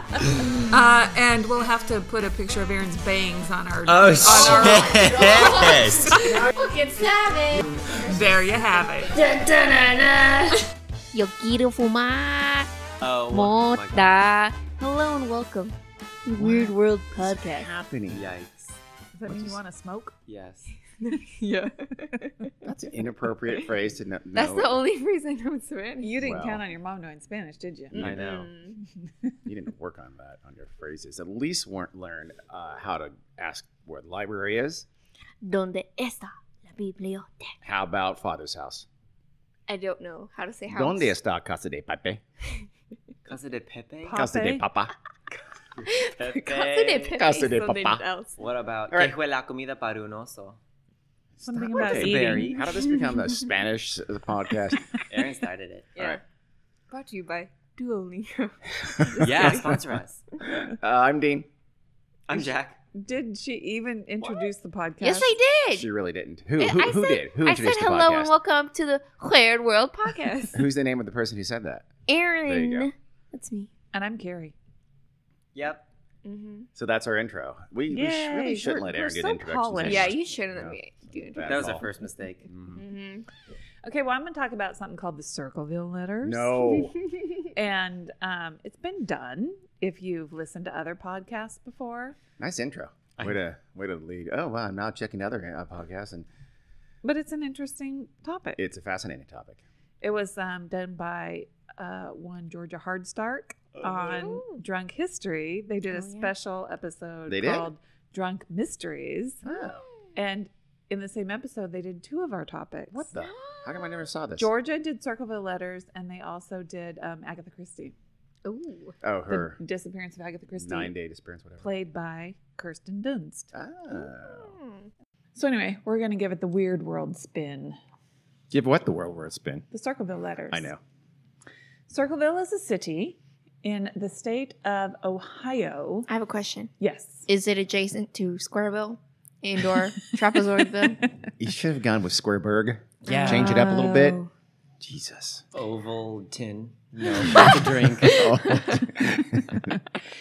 Uh, and we'll have to put a picture of Aaron's bangs on our. Uh, Oh on our shit! Fucking savage. there you have it. Dun, dun, dun, dun. Yo quiero fumar Oh, my God. mota. Hello and welcome to Weird World Podcast. Happening. Yikes! Does that mean you want to smoke? Yes. Yeah. That's an inappropriate phrase to know. That's the only phrase I know in Spanish. You didn't Well. count on your mom knowing Spanish, did you? I know. You didn't work on that on your phrases. At least weren't learned uh, how to ask where the library is. Donde está la biblioteca? How about father's house? I don't know how to say house. Donde está casa de pape? Casa de Pepe. Pa- Casa de Pape? papa. Pepe. Casa de Pepe. Casa de something papá. else. What about All right. que fue la comida para un oso? Something Stop about it, eating. Barry. How did this become the Spanish uh, podcast? Aaron started it. Yeah. Brought to you by Duolingo. Yeah, sponsor us. Uh, I'm Dean. I'm Jack. Did she even introduce the podcast? Yes, I did. She really didn't. Who I- who, I who said- did? Who I said introduced the hello podcast? and welcome to the Weird World Podcast. Who's the name of the person who said that? Aaron. you go. That's me. And I'm Carrie. Yep. Mm-hmm. So that's our intro. We, we sh- Yay, really shouldn't we're- let we're Aaron so get introductions. polished. Yeah, anymore. you shouldn't be doing Bad That was our call. first mistake. mm-hmm. Okay, well, I'm going to talk about something called the Circleville letters. No. And um, it's been done if you've listened to other podcasts before. Nice intro. Way to way to lead. Oh wow, I'm now checking other uh, podcasts, and But it's an interesting topic. it's a fascinating topic. It was um, done by uh, one Georgia Hardstark on Ooh. Drunk History. They did a Oh, yeah. special episode They did? called Drunk Mysteries. Oh. And in the same episode, they did two of our topics. What the? How come I never saw this? Georgia did Circleville Letters, and they also did um, Agatha Christie. Ooh. Oh, The her disappearance of Agatha Christie, nine day disappearance, whatever. played by Kirsten Dunst. Oh. So anyway, we're going to give it the weird world spin. Give what the world where it's been. The Circleville Letters. I know. Circleville is a city in the state of Ohio. I have a question. Yes. Is it adjacent to Squareville and or Trapezoidville? You should have gone with Squareberg. Yeah. Change it up a little bit. Jesus. Oval tin. No, that's a drink. Oh.